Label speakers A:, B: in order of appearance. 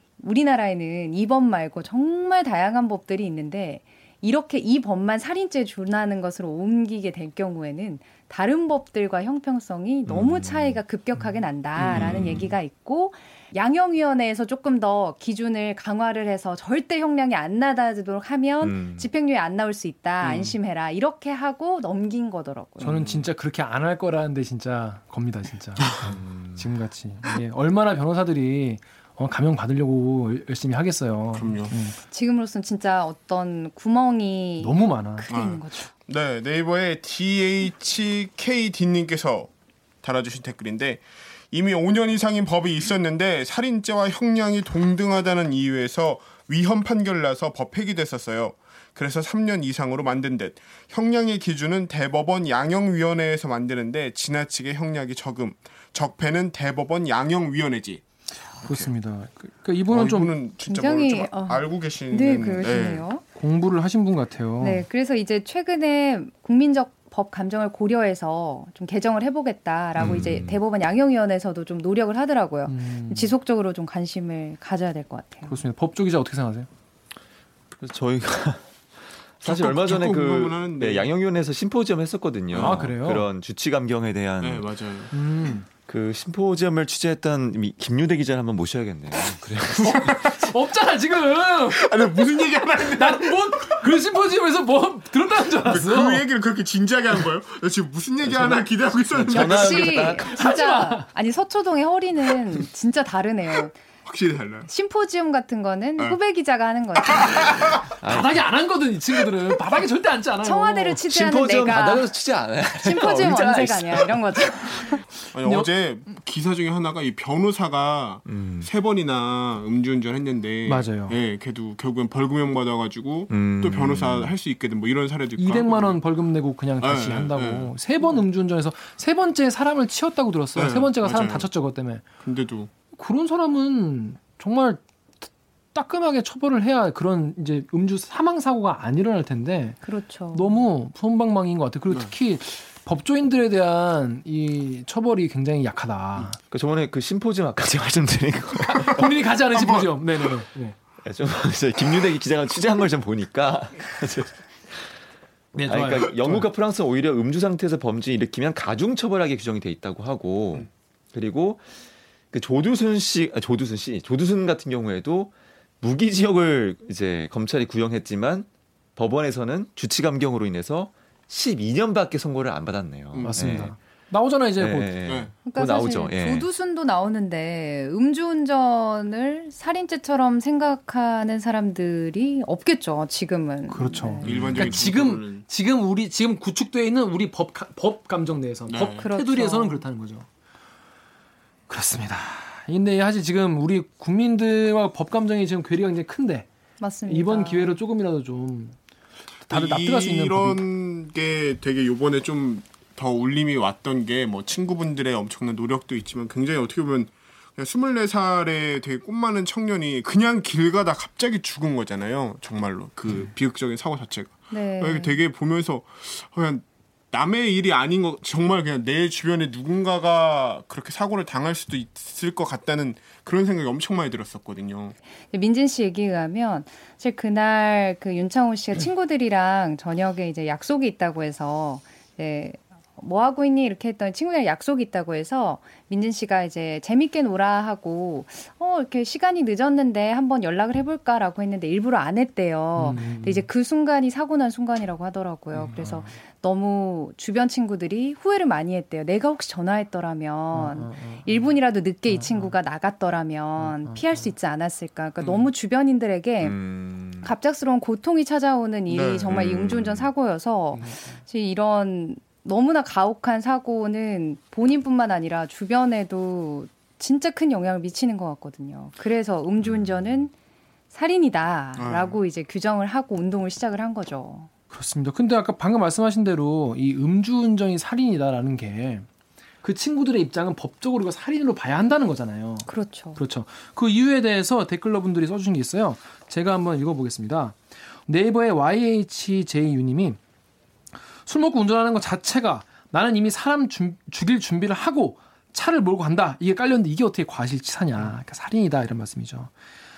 A: 우리나라에는 이 법 말고 정말 다양한 법들이 있는데 이렇게 이 법만 살인죄 준하는 것으로 옮기게 될 경우에는 다른 법들과 형평성이 너무
B: 음.
A: 차이가 급격하게 난다라는
B: 음.
A: 얘기가 있고 양형위원회에서 조금 더 기준을 강화를 해서 절대 형량이 안 나다지도록 하면
B: 음.
A: 집행유예 안 나올 수 있다
C: 음.
A: 안심해라 이렇게 하고 넘긴 거더라고요.
C: 저는 진짜 그렇게 안 할 거라는데 진짜 겁니다 진짜 음, 지금같이 이게 얼마나 변호사들이 어, 감형 받으려고 열- 열심히 하겠어요.
B: 그럼요.
C: 음,
A: 지금으로선 진짜 어떤 구멍이
C: 너무 많아.
A: 크게 있는 거죠.
B: 네, 네이버에 DHKD님께서 달아주신 댓글인데 이미 5년 이상인 법이 있었는데 살인죄와 형량이 동등하다는 이유에서 위헌 판결 나서 법 폐기됐었어요. 그래서 3년 이상으로 만든 듯 형량의 기준은 대법원 양형위원회에서 만드는데 지나치게 형량이 적음 적폐는 대법원 양형위원회지.
C: 그렇습니다. 그, 그러니까
B: 어,
C: 이분은 좀
B: 이분은 진짜
A: 굉장히,
B: 뭘 좀
A: 어.
B: 알고 계시는
A: 네 그러시네요.
C: 공부를 하신 분 같아요.
A: 네, 그래서 이제 최근에 국민적 법 감정을 고려해서 좀 개정을 해보겠다라고
B: 음.
A: 이제 대법원 양형위원회에서도 좀 노력을 하더라고요.
C: 음,
A: 지속적으로 좀 관심을 가져야 될 것 같아요.
C: 그렇습니다. 법조기자 어떻게 생각하세요?
D: 그래서 저희가 사실
B: 자꾸-
D: 얼마 전에
B: 자꾸
D: 그
B: 궁금은 하는데.
D: 네, 양형위원회에서 심포지엄 했었거든요.
C: 아, 그래요?
D: 그런 주치 감경에 대한
B: 네, 맞아요.
C: 음.
D: 그 심포지엄을 취재했던 미- 김유대 기자를 한번
B: 아,
D: 모셔야겠네요. 그래.
C: 없잖아 지금.
B: 아니 무슨 얘기 하나 했는데
C: 나는 뭔그 심포지엄에서 뭐 들었다는 줄
B: 그,
C: 알았어.
B: 얘기를 그렇게 진지하게 한 거예요? 나 지금 무슨 얘기 하나 기대하고 있었는데
D: 전화
A: 역시
D: 연결
A: 진짜 아니 서초동의 허리는 진짜 다르네요.
B: 확실히 달라요.
A: 심포지움 같은 거는
B: 네.
A: 후배 기자가 하는 거죠.
C: 바닥에 안 한 거든 이 친구들은 바닥에 절대 앉지 않아요.
A: 청와대를 취재하는
D: 어. 심포지엄
A: 내가
D: 바닥에서 취재 안 해.
A: 심포지움
D: 의자가
A: 언제
D: 있어.
A: 가냐 이런 거죠.
C: 음.
B: 아니, 어제 기사 중에 하나가 이 변호사가
D: 음.
B: 세 번이나 음주운전 했는데
C: 맞아요.
B: 예, 걔도 결국엔 벌금형 받아가지고
D: 음.
B: 또 변호사 할 수 있게 된 뭐 이런 사례도 있고.
C: 200만 원
B: 하거든요.
C: 벌금 내고 그냥 다시
B: 네,
C: 한다고
B: 네.
C: 세 번 음주운전해서 세 번째 사람을 치었다고 들었어요.
B: 네,
C: 세 번째가 사람
B: 맞아요.
C: 다쳤죠 그것 때문에
B: 근데도
C: 그런 사람은 정말 따끔하게 처벌을 해야 그런 이제 음주 사망 사고가 안 일어날 텐데
A: 그렇죠.
C: 너무 손방망인 것 같아요.
B: 네.
C: 그리고 특히 법조인들에 대한 이 처벌이 굉장히 약하다.
D: 그 저번에 그 심포지엄 아까지 말씀드린 거.
C: 본인이 가지 않은 심포지엄. 네네네. 네.
D: 좀 이제 김유대 기자가 취재한 걸 좀 보니까.
C: 네,
D: 아니, 그러니까 영국과 프랑스는 오히려 음주 상태에서 범죄 일으키면 가중 처벌하게 규정이 돼 있다고 하고
C: 음.
D: 그리고 그 조두순 씨, 아, 조두순 씨, 조두순 같은 경우에도 무기 지역을 이제 검찰이 구형했지만 법원에서는 주치 감경으로 인해서 12년밖에 선고를 안 받았네요.
B: 음,
C: 맞습니다.
D: 네.
C: 나오잖아 이제
D: 네,
C: 곧.
D: 네.
B: 네.
A: 그러니까
D: 그거
A: 사실
D: 나오죠. 예.
A: 조두순도 나오는데 음주운전을 살인죄처럼 생각하는 사람들이 없겠죠. 지금은.
C: 그렇죠.
A: 네.
B: 일반적인
C: 그러니까 지금 지금 우리 지금 구축되어 있는 우리 법, 가- 법 감정 내에서
B: 네.
C: 법
A: 그렇죠.
C: 테두리에서는 그렇다는 거죠. 그렇습니다. 근데 사실 지금 우리 국민들과 법 감정이 지금 괴리가 굉장히 큰데
A: 맞습니다.
C: 이번 기회로 조금이라도 좀 다들 납득할 수 있는 법이
B: 이런 게 되게 요번에 좀 더 울림이 왔던 게 뭐 친구분들의 엄청난 노력도 있지만 굉장히 어떻게 보면 그냥 24살에 되게 꿈 많은 청년이 그냥 길 가다 갑자기 죽은 거잖아요. 정말로. 그
C: 네.
B: 비극적인 사고 자체가. 그러니까
A: 네.
B: 아, 이게 되게 보면서 어, 그냥 남의 일이 아닌 거 정말 그냥 내 주변에 누군가가 그렇게 사고를 당할 수도 있을 것 같다는 그런 생각이 엄청 많이 들었었거든요.
A: 민진 씨 얘기에 의하면 사실 그날 그 윤창호 씨가 친구들이랑 저녁에 이제 약속이 있다고 해서 이제 뭐 하고 있니 이렇게 했더니 친구들이랑 약속이 있다고 해서 민진 씨가 이제 재밌게 놀아 하고 어 이렇게 시간이 늦었는데 한번 연락을 해볼까라고 했는데 일부러 안 했대요.
C: 음.
A: 근데 이제 그 순간이 사고 난 순간이라고 하더라고요.
C: 아.
A: 그래서
C: 음.
A: 너무 주변 친구들이 후회를 많이 했대요. 내가 혹시
C: 음.
A: 전화했더라면 1분이라도 늦게 이 친구가 나갔더라면 피할 수 있지 않았을까. 그러니까 너무
C: 네.
A: 주변인들에게
D: 음.
A: 갑작스러운 고통이 찾아오는 일이
B: 네.
A: 정말 이
D: 음.
A: 음주운전 사고여서 사실 이런 너무나 가혹한 사고는 본인뿐만 아니라 주변에도 진짜 큰 영향을 미치는 것 같거든요. 그래서 음주운전은 살인이다라고 이제 규정을 하고 운동을 시작을 한 거죠.
C: 그렇습니다. 근데 아까 방금 말씀하신 대로 이 음주운전이 살인이다라는 게 그 친구들의 입장은 법적으로 이거 살인으로 봐야 한다는 거잖아요.
A: 그렇죠.
C: 그렇죠. 그 이유에 대해서 댓글러 분들이 써주신 게 있어요. 제가 한번 읽어보겠습니다. 네이버의 YHJ유님이 술 먹고 운전하는 것 자체가 나는 이미 사람 준- 죽일 준비를 하고 차를 몰고 간다. 이게 깔렸는데 이게 어떻게 과실치사냐. 그러니까 살인이다 이런 말씀이죠.